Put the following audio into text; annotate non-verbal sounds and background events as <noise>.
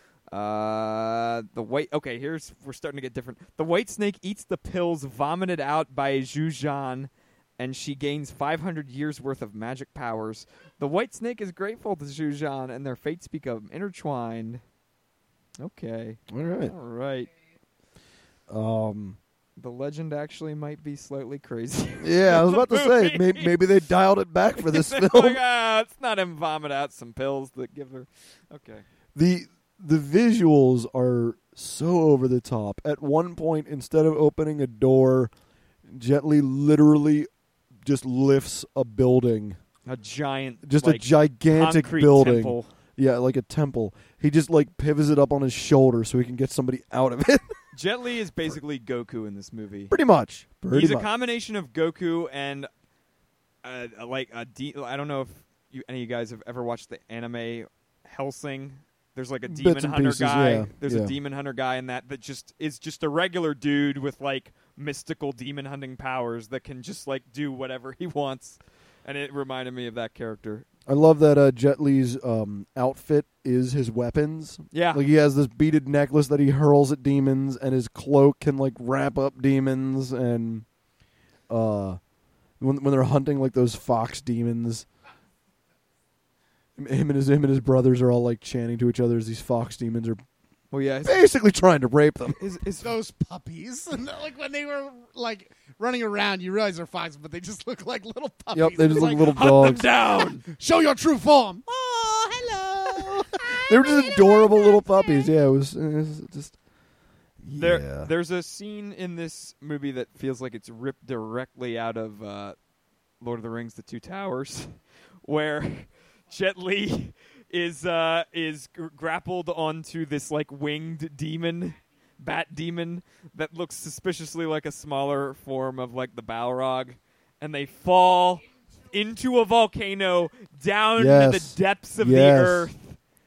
Uh, the white. Okay, here's we're starting to get different. The white snake eats the pills vomited out by Zhu Zhan, and she gains 500 years worth of magic powers. The white snake is grateful to Zhu Zhan, and their fates become intertwined. Okay, All right. all right. Um, The legend actually might be <laughs> slightly crazy. <laughs> yeah, I was about to say Movie. maybe, maybe they dialed it back for this <laughs> Like, film. ah, let's not him vomit out some pills that give her. Okay. the The visuals are so over the top. At one point, instead of opening a door, Jet Li literally just lifts a building, A giant, just a like, gigantic concrete building. temple. Yeah, like a temple. He just like pivots it up on his shoulder so he can get somebody out of <laughs> it. Jet Li is basically Goku in this movie. Pretty much. Pretty He's a much. combination of Goku and uh, like a de- I don't know if you, any of you guys have ever watched the anime Hellsing. There's like a Bits demon and hunter pieces, guy. yeah, There's yeah. a demon hunter guy in that that just is just a regular dude with like mystical demon hunting powers that can just like do whatever <laughs> he wants. And it reminded me of that character. I love that uh, Jet Li's um, outfit is his weapons. Yeah. Like he has this beaded necklace that he hurls at demons, and his cloak can like wrap up demons. And uh, when when they're hunting like those fox demons, him and his him and his brothers are all like chanting to each other as these fox demons are well, yeah. His, basically trying to rape <laughs> them. his, his, Those puppies, <laughs> And, like when they were like running around, you realize they're foxes, but they just look like little puppies. Yep, they It's just look like, little "Hunt dogs. them down. <laughs> Show your true form. Oh, hello. <laughs> They were just adorable little puppies. Yeah, it was, it was just. There, yeah. there's a scene in this movie that feels like it's ripped directly out of uh, Lord of the Rings: The Two Towers, <laughs> where <laughs> Jet Li is uh, is gr- grappled onto this like winged demon, bat demon that looks suspiciously like a smaller form of like the Balrog, and they fall into a volcano down to Yes. the depths of Yes. the earth.